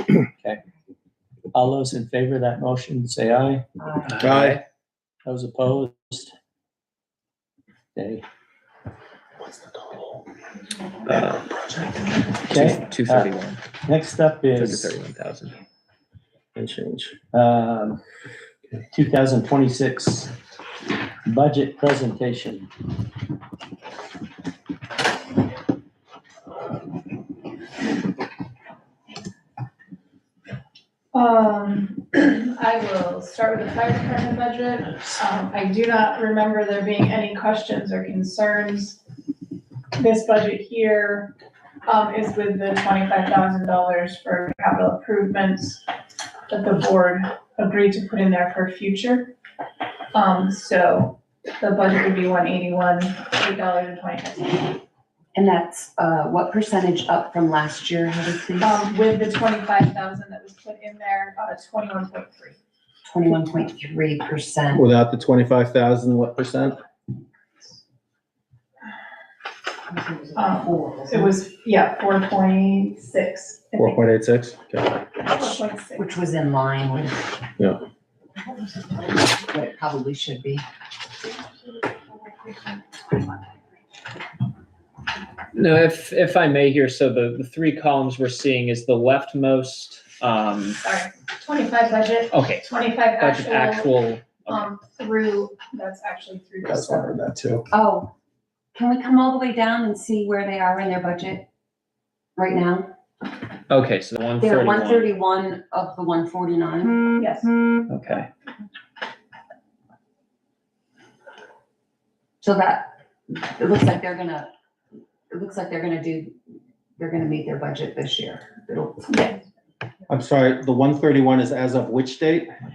All those in favor of that motion, say aye. Aye. Those opposed? Okay. Okay, Uh, Two thirty-one, next up to is thirty-one thousand. And change. um, 2026 budget presentation. Um, I will start with the fire department budget. Um, I do not remember there being any questions or concerns. This budget here, um, is with the twenty-five thousand dollars for capital improvements that the board agreed to put in there for future. Um, so the budget would be one eighty-one, eight dollars and twenty-five cents. And that's, uh, what percentage up from last year, how did it Um, with the twenty-five thousand that was put in there, uh, twenty-one point three. Twenty-one point three percent. Without the twenty-five thousand, what percent? It was, yeah, four point six. Four point eight six? Okay. Oh, Four point six. Which was in line with. Yeah. What it probably should be. No, if, if I may here, so the, the three columns we're seeing is the leftmost, um, Sorry, twenty-five budget, okay, twenty-five budget actual, actual, um, through, that's actually through I was December. wondering that too. Oh, can we come all the way down and see where they are in their budget? Right now, okay, so the one they're one thirty-one, thirty-one of the one forty-nine. Yes, okay. So that, it looks like they're gonna, it looks like they're gonna do, they're gonna meet their budget this year. It'll- yes, I'm sorry, the one thirty-one is as of which date?